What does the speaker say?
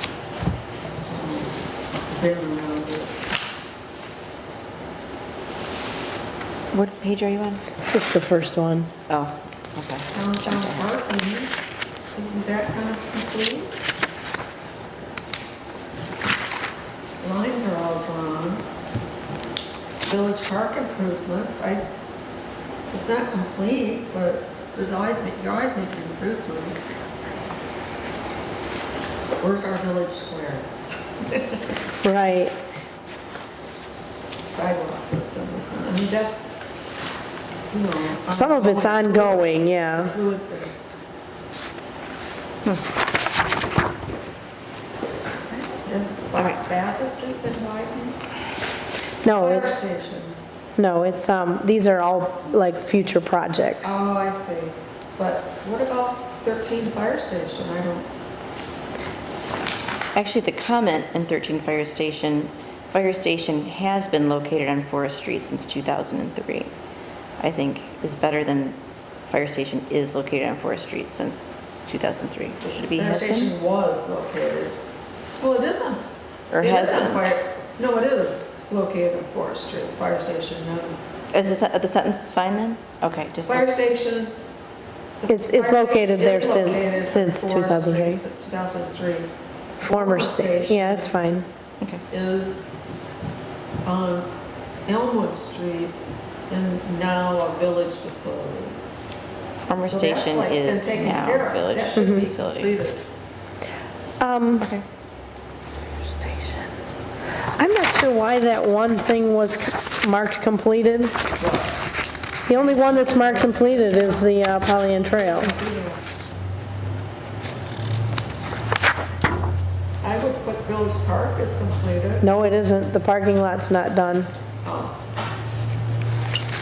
um, Bin around it. What page are you on? Just the first one. Oh, okay. Downtown parking, isn't that kind of complete? Lines are all drawn. Village park improvements, I, it's not complete, but there's always, ma- you're always making improvements. Where's our village square? Right. Sidewalk system, isn't it? I mean, that's, you know. Some of it's ongoing. ongoing, yeah. Fluid thing. Does Bassett Street been widened? No, Fire Oh, it's, station. no, it's, um, these are all, like, future projects. Oh, I see. But what about 13 Fire Station? I don't, Actually, the comment in 13 Fire Station, Fire Station has been located on Forest Street since 2003, I think is better than Fire Station is located on Forest Street since 2003. Should it be Fire has been? Station was located. Well, it isn't. Or has been. No, it is located on Forest Street, Fire Station, no. Is the sen- the sentence is fine then? Okay, just, Fire station. the It's- it's fire located station there is since- located since on Forest 2003. Street Since 2003 Former state, yeah, it's fine. okay. is on Elmwood Street and now a village facility. Former So that's station like been is taken care now of. Village That should be Facility. completed. Um, I'm not sure why that one thing was c- marked completed. The only one that's marked completed is the uh, Pollyant Trail. I would put Village Park as completed. No, it isn't. The parking lot's not done.